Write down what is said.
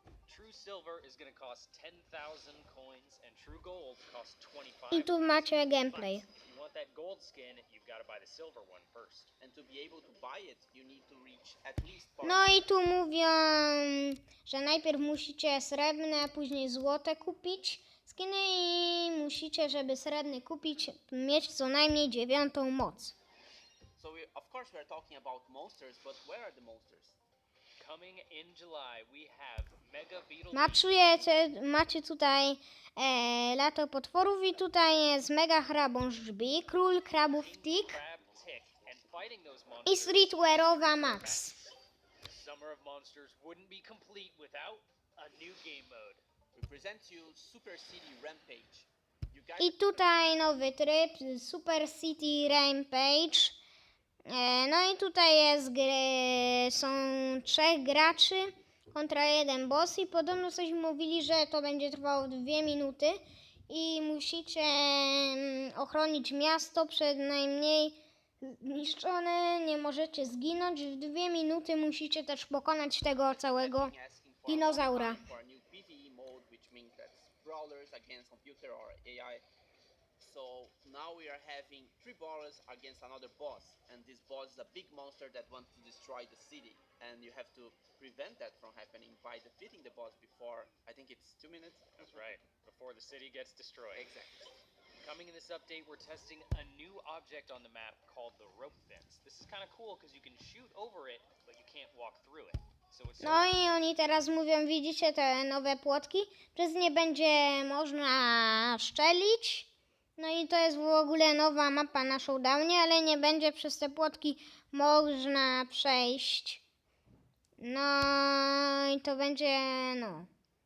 True silver is gonna cost 10,000 coins, and true gold costs 25. I tu macie gameplay. that gold skin, you've got to buy the silver one first. And to be able to buy it, you need to reach at least No i tu mówią, że najpierw musicie srebrne, a później złote kupić skiny i musicie, żeby srebrny kupić, mieć co najmniej dziewiątą moc. So we, of course we are talking about monsters, but where are the monsters? Coming in July, we have Mega Beetle Maczujecie, macie tutaj e, lato potworów i tutaj jest mega hrabąż drzwi, król krabów Tick Crab Tick, and fighting those i streetwearowa Max. The Summer of Monsters wouldn't be complete without a new game mode. We present you Super City Rampage. You guys I tutaj nowy tryb Super City Rampage. E, No i tutaj jest gry, są trzech graczy kontra jeden boss i podobno coś mówili, że to będzie trwało dwie minuty i musicie mm, ochronić miasto przed najmniej zniszczone, nie możecie zginąć. W dwie minuty musicie też pokonać tego całego dinozaura. So now we are having three brawlers against another boss, and this boss is a big monster that wants to destroy the city, and you have to prevent that from happening by defeating the boss before. I think it's two minutes. That's right, before the city gets destroyed. Exactly. Coming in this update, we're testing a new object on the map called the rope fence. This is kind of cool because you can shoot over it, but you can't walk through it. So it's No i oni teraz mówią, widzicie te nowe płotki? Przez nie będzie można szczelić. No i to jest w ogóle nowa mapa na showdownie, ale nie będzie przez te płotki można przejść. No i to będzie, no.